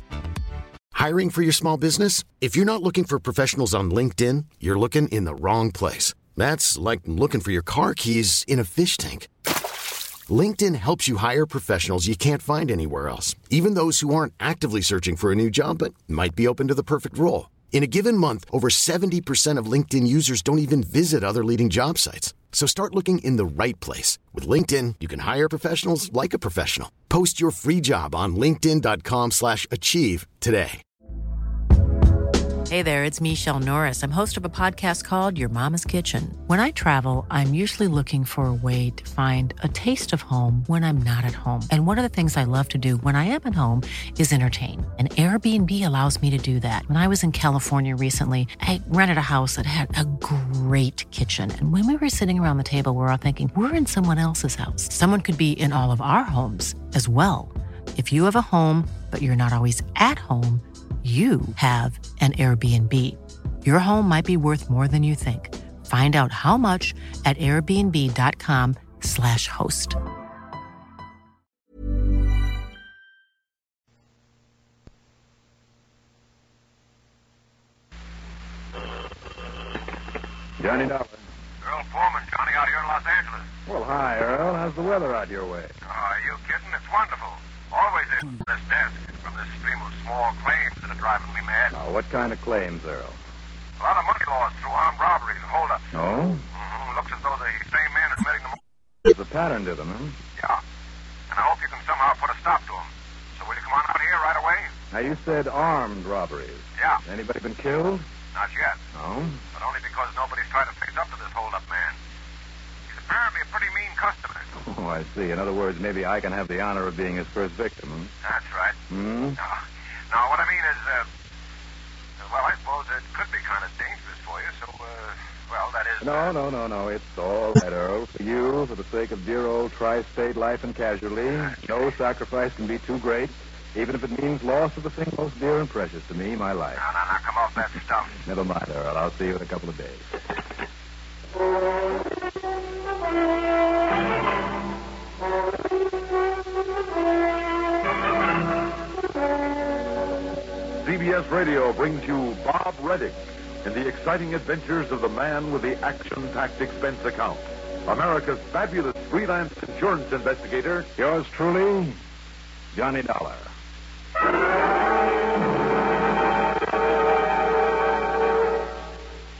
Hiring for your small business? If you're not looking for professionals on LinkedIn, you're looking in the wrong place. That's like looking for your car keys in a fish tank. LinkedIn helps you hire professionals you can't find anywhere else, even those who aren't actively searching for a new job but might be open to the perfect role. In a given month, over 70% of LinkedIn users don't even visit other leading job sites. So start looking in the right place. With LinkedIn, you can hire professionals like a professional. Post your free job on linkedin.com slash achieve today. Hey there, it's Michele Norris. I'm host of a podcast called Your Mama's Kitchen. When I travel, I'm usually looking for a way to find a taste of home when I'm not at home. And one of the things I love to do when I am at home is entertain. And Airbnb allows me to do that. When I was in California recently, I rented a house that had a great kitchen. And when we were sitting around the table, we we're all thinking, we're in someone else's house. Someone could be in all of our homes as well. If you have a home, but you're not always at home, you have an Airbnb. Your home might be worth more than you think. Find out how much at airbnb.com/slash host. Johnny Dollar. Earl Foreman, Johnny, out here in Los Angeles. Well, hi, Earl. How's the weather out your way? Oh, are you kidding? It's wonderful. Always is this desk from this stream of small claims that are driving me mad. Now, what kind of claims, Earl? A lot of money lost through armed robberies and holdups. Oh? Mm-hmm. Looks as though the same man is committing them. There's a pattern to them, huh? Yeah. And I hope you can somehow put a stop to them. So will you come on out here right away? Now, you said armed robberies. Yeah. Anybody been killed? Not yet. No. But only because nobody's tried to face up to this holdup man. He's apparently a pretty mean customer. Oh, I see. In other words, maybe I can have the honor of being his first victim, hmm? That's right. Hmm? Now, now what I mean is, uh, well, I suppose it could be kind of dangerous for you, so, uh, well, that is... No, no, no, no. It's all right, Earl. For you, for the sake of dear old tri-state life and casualty, no sacrifice can be too great, even if it means loss of the thing most dear and precious to me, my life. Now, now, now, come off that stuff. Never mind, Earl. I'll see you in a couple of days. CBS Radio brings you Bob Readick in the exciting adventures of the man with the action-packed expense account. America's fabulous freelance insurance investigator. Yours truly, Johnny Dollar.